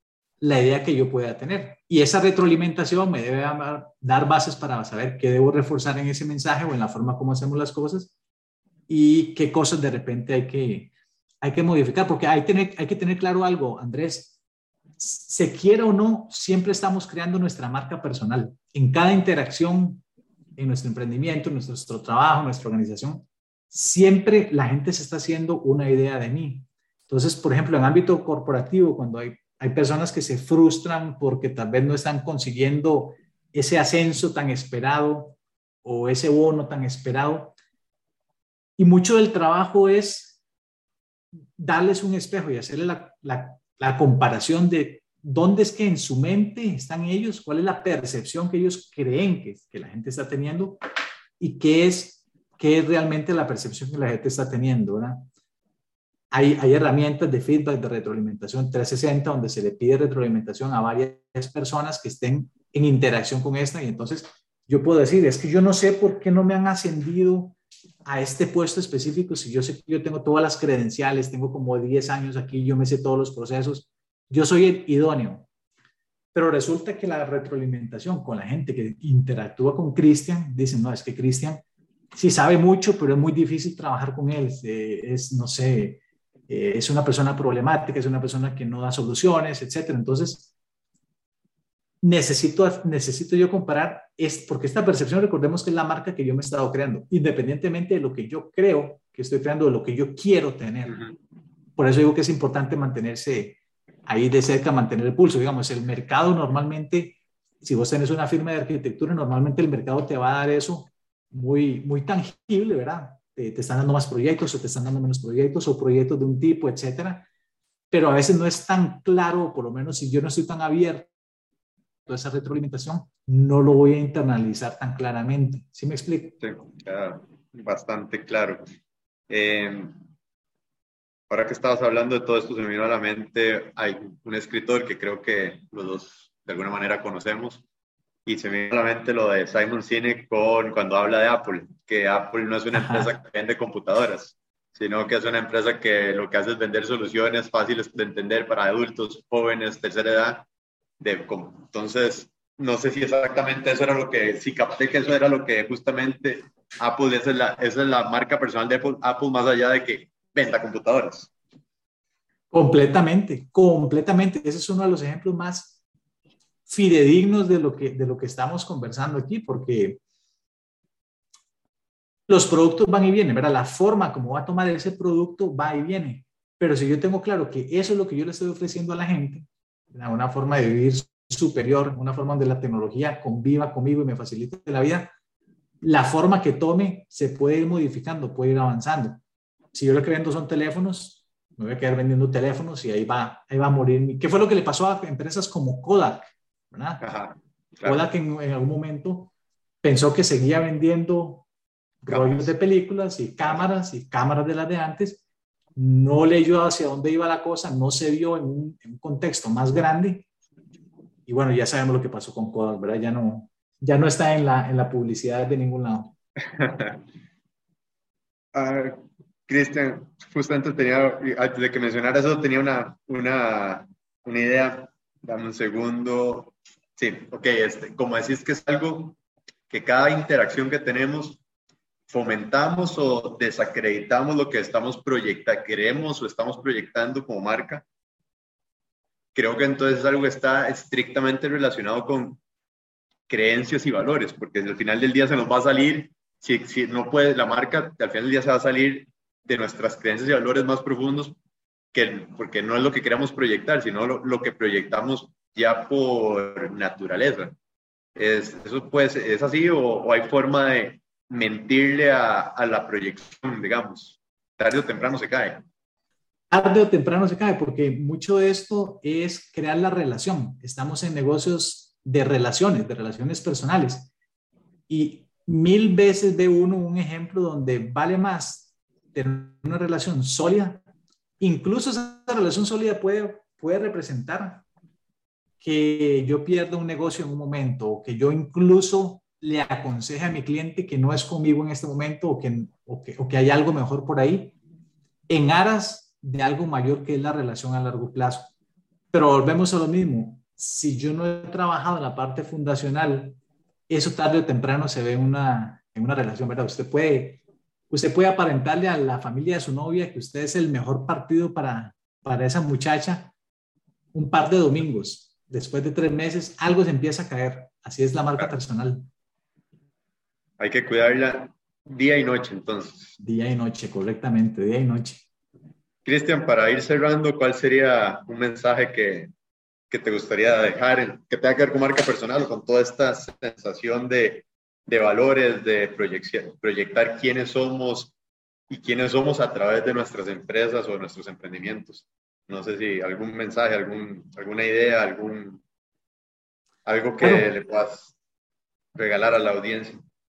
la idea que yo pueda tener. Y esa retroalimentación me debe dar, bases para saber qué debo reforzar en ese mensaje o en la forma como hacemos las cosas y qué cosas de repente hay que, hay que modificar, porque hay, tener, hay que tener claro algo, Andrés. Se quiera o no, siempre estamos creando nuestra marca personal. En cada interacción, en nuestro emprendimiento, en nuestro trabajo, en nuestra organización, siempre la gente se está haciendo una idea de mí. Entonces, por ejemplo, en ámbito corporativo, cuando hay, hay personas que se frustran porque tal vez no están consiguiendo ese ascenso tan esperado o ese bono tan esperado, y mucho del trabajo es darles un espejo y hacerle la, comparación de dónde es que en su mente están ellos, cuál es la percepción que ellos creen que, que la gente está teniendo y qué es qué es realmente la percepción que la gente está teniendo, ¿verdad? Hay, hay herramientas de feedback, de retroalimentación 360, donde se le pide retroalimentación a varias personas que estén en interacción con esta y entonces yo puedo decir, es que yo no sé por qué no me han ascendido a este puesto específico si yo sé que yo tengo todas las credenciales, tengo como 10 años aquí, yo me sé todos los procesos, yo soy el idóneo. Pero resulta que la retroalimentación con la gente que interactúa con Cristian, dicen, no, es que Cristian sí sabe mucho, pero es muy difícil trabajar con él. Eh, es, no sé, eh, es una persona problemática, es una persona que no da soluciones, etcétera. Entonces, necesito, necesito yo comparar, es, porque esta percepción, recordemos que es la marca que yo me he estado creando, independientemente de lo que yo creo que estoy creando, de lo que yo quiero tener. Por eso digo que es importante mantenerse ahí de cerca mantener el pulso. Digamos, el mercado normalmente, si vos tenés una firma de arquitectura, normalmente el mercado te va a dar eso muy, muy tangible, ¿verdad? Te, te están dando más proyectos o te están dando menos proyectos o proyectos de un tipo, etcétera. Pero a veces no es tan claro, por lo menos si yo no estoy tan abierto a esa retroalimentación, no lo voy a internalizar tan claramente. ¿Sí me explico? Sí, bastante claro. Eh, ahora que estabas hablando de todo esto, se me vino a la mente, hay un escritor que creo que los dos de alguna manera conocemos, y se me vino a la mente lo de Simon Sinek con, cuando habla de Apple, que Apple no es una empresa que vende computadoras, sino que es una empresa que lo que hace es vender soluciones fáciles de entender para adultos, jóvenes, tercera edad. De, entonces, no sé si exactamente eso era lo que, si capté que eso era lo que justamente Apple, esa es la, esa es la marca personal de Apple, Apple más allá de que venta computadoras. Completamente, completamente. Ese es uno de los ejemplos más fidedignos de lo que, de lo que estamos conversando aquí, porque los productos van y vienen, ¿verdad? La forma como va a tomar ese producto va y viene. Pero si yo tengo claro que eso es lo que yo le estoy ofreciendo a la gente, una forma de vivir superior, una forma donde la tecnología conviva conmigo y me facilite la vida, la forma que tome se puede ir modificando, puede ir avanzando si yo lo que vendo son teléfonos, me voy a quedar vendiendo teléfonos y ahí va, ahí va a morir. ¿Qué fue lo que le pasó a empresas como Kodak? ¿Verdad? Kodak en, algún momento pensó que seguía vendiendo rollos de películas y cámaras y cámaras de las de antes, no leyó hacia dónde iba la cosa, no se vio en un, contexto más grande. Y bueno, ya sabemos lo que pasó con Kodak, ¿verdad? Ya no, ya no está en la, en la publicidad de ningún lado. uh, Cristian, justamente tenía, antes de que mencionara eso, tenía una, una, una idea. Dame un segundo. Sí, ok, este, como decís que es algo que cada interacción que tenemos fomentamos o desacreditamos lo que estamos proyectando, queremos o estamos proyectando como marca, creo que entonces es algo que está estrictamente relacionado con creencias y valores, porque al final del día se nos va a salir, si, si no puede, la marca al final del día se va a salir de nuestras creencias y valores más profundos, que, porque no es lo que queremos proyectar, sino lo, que proyectamos ya por naturaleza. ¿Es, ¿Eso pues, es así o, hay forma de mentirle a, a, la proyección, digamos? Tarde o temprano se cae. Tarde o temprano se cae, porque mucho de esto es crear la relación. Estamos en negocios de relaciones, de relaciones personales. Y mil veces de uno un ejemplo donde vale más tener una relación sólida, incluso esa relación sólida puede, puede representar que yo pierda un negocio en un momento o que yo incluso le aconseje a mi cliente que no es conmigo en este momento o que, o que, o que hay algo mejor por ahí, en aras de algo mayor que es la relación a largo plazo. Pero volvemos a lo mismo. Si yo no he trabajado en la parte fundacional, eso tarde o temprano se ve una, en una relación, ¿verdad? Usted puede usted puede aparentarle a la familia de su novia que usted es el mejor partido para, para esa muchacha un par de domingos. Después de tres meses, algo se empieza a caer. Así es la marca personal. Hay que cuidarla día y noche, entonces. Día y noche, correctamente, día y noche. Cristian, para ir cerrando, ¿cuál sería un mensaje que, que te gustaría dejar, que tenga que ver con marca personal, con toda esta sensación de, de valores, de proyectar quiénes somos y quiénes somos a través de nuestras empresas o nuestros emprendimientos. No sé si algún mensaje, algún, alguna idea, algún, algo que le puedas regalar a la audiencia.